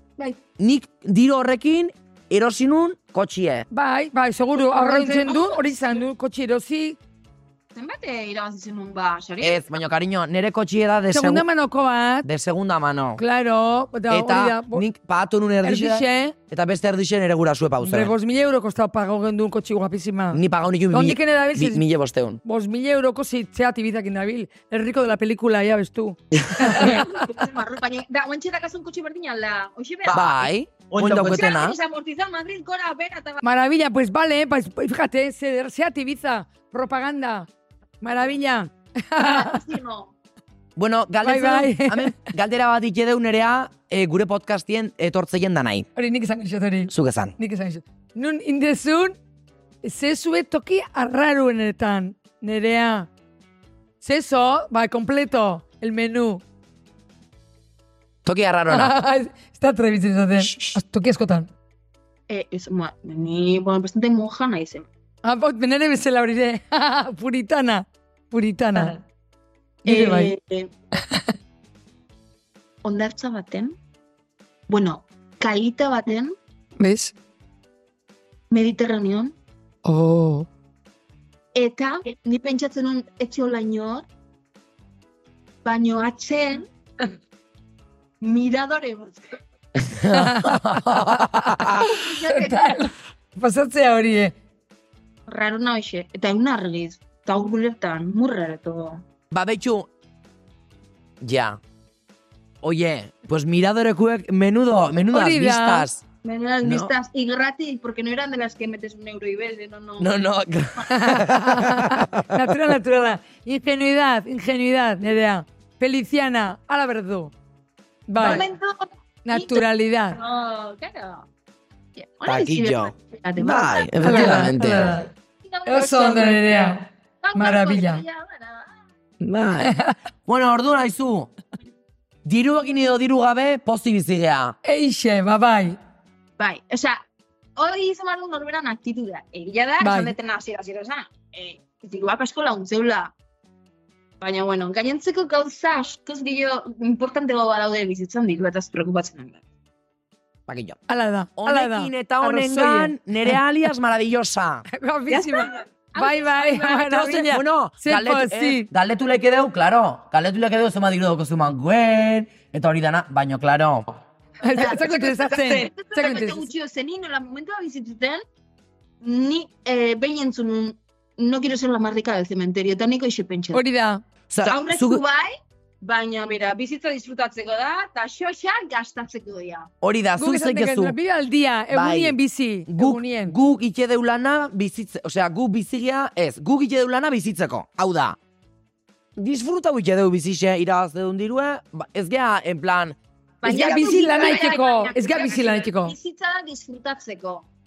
Bai, nik diro horrekin erosi nun kotxie. bai, bai, seguru, aurrentzen du, hori izan du, kotxe erosi, Zenbat eh, irabazi zenun ba, sari? Ez, baina kariño, nire kotxie da de, segunda segu- manoko bat, de segunda mano. claro, eta hori da, Eta bo- nik pagatu nun erdixe, erdixe, eta beste erdixe nire gurasue pauzen. hombre, bost mila euro kostau pagau genduen kotxe guapizima. Ni pagau nitun Dondik ene dabil, mi- ziz- mila bosteun. Bost mila euroko zitzeat ibizakin dabil, erriko de la pelikula, ya bestu. eh, Marru, baina, da, oantxe dakazun kutsi berdin alda. Hoxe bera. Bai, oin dauketena. Desamortizan Madrid, gora, bera, eta... ba, Maravilla, pues vale, eh, pues fíjate, se, se ativiza, propaganda, maravilla. ba, ez dino. Bueno, Bai, galdetzen, bai. hemen galdera bat ikede nerea eh, gure podcastien etortzeien danai. Hori nik esan gizot hori, Zuk esan. nik esan gizot. Nun indezun, zezue toki arraruenetan, nerea. Zezo, ba, completo, el menú. Toki arrarona. Ez da trebitzen izaten, Az- toki askotan. Eh, ez, ma, ni, bueno, bastante monja nahi zen. Ah, bot, benere bezala hori de, puritana, puritana. Nire bai. Eh, ondartza baten, bueno, kaita baten, Bez? mediterraneon, Oh. Eta, ni pentsatzen nun etxola inor, baino atzen, miradore bat. Pasatzea hori, eh. Raro na hoxe, eta egun argiz, eta urgulertan, murra eto. Ba, betxu. Ja. Oie, pues miradorekuek menudo, menudas Hori da. vistas. Baina las No. vistas, y gratis, porque no eran de las que metes un euro y ves, de no, no. No, no, Natural, naturala. Ingenuidad, ingenuidad, nerea. Feliciana, a la verdú. Bai, Momento, naturalidad. no, claro. Taquillo. Bai. Bai, efectivamente. Hala, hala. Oso ondo nerea. maravilla. Bai. bueno, ordu naizu. Diruakin edo diru gabe pozi bizigea. Eixe, babai. Bai, osea, hori izan behar du norberan aktituda. Egia Eh, da, Bai. esan detena hasiera hasiera esan. E, diruak asko laguntzeula. Baina, bueno, gainentzeko gauza askoz gehiago importantego badaude bizitzan diru eta ez preocupatzen handa. Bakillo. Hala da, hala da. Honekin eta honengan, nere alias maravillosa. Guapísima. Bai, bai, Ah, Entonces, maravilla. bueno, Ze galdetu, pozi. eh, galdetu leke deu, claro. Galdetu leke deu, zema diru dauko zuman guen, eta hori dana, baino, claro. Zako interesatzen. Zako Eta interesatzen. gutxi zenin, nola momentua bizitzuten, ni eh, behin entzun nun, no quiero ser la más rica del cementerio, eta niko iso pentsa. Hori da. Za- Aurrezu ba- zu- bai, baina, bera, bizitza disfrutatzeko da, eta xoxan gastatzeko dira. Hori da, Guk zuk esaten zekezu. genuen, bide aldia, Bai. egunien bizi. Guk, Egunien. guk ite deulana bizitze, osea, guk bizigia, ez, guk ite deulana bizitzeko. Hau da, disfruta ite deu bizixe irabaz dedun dirue, ba, ez gea, en plan, Ez ga Baina- bizi lana iteko, Baina- ez ga bizi lana iteko. Bizitza da disfrutatzeko.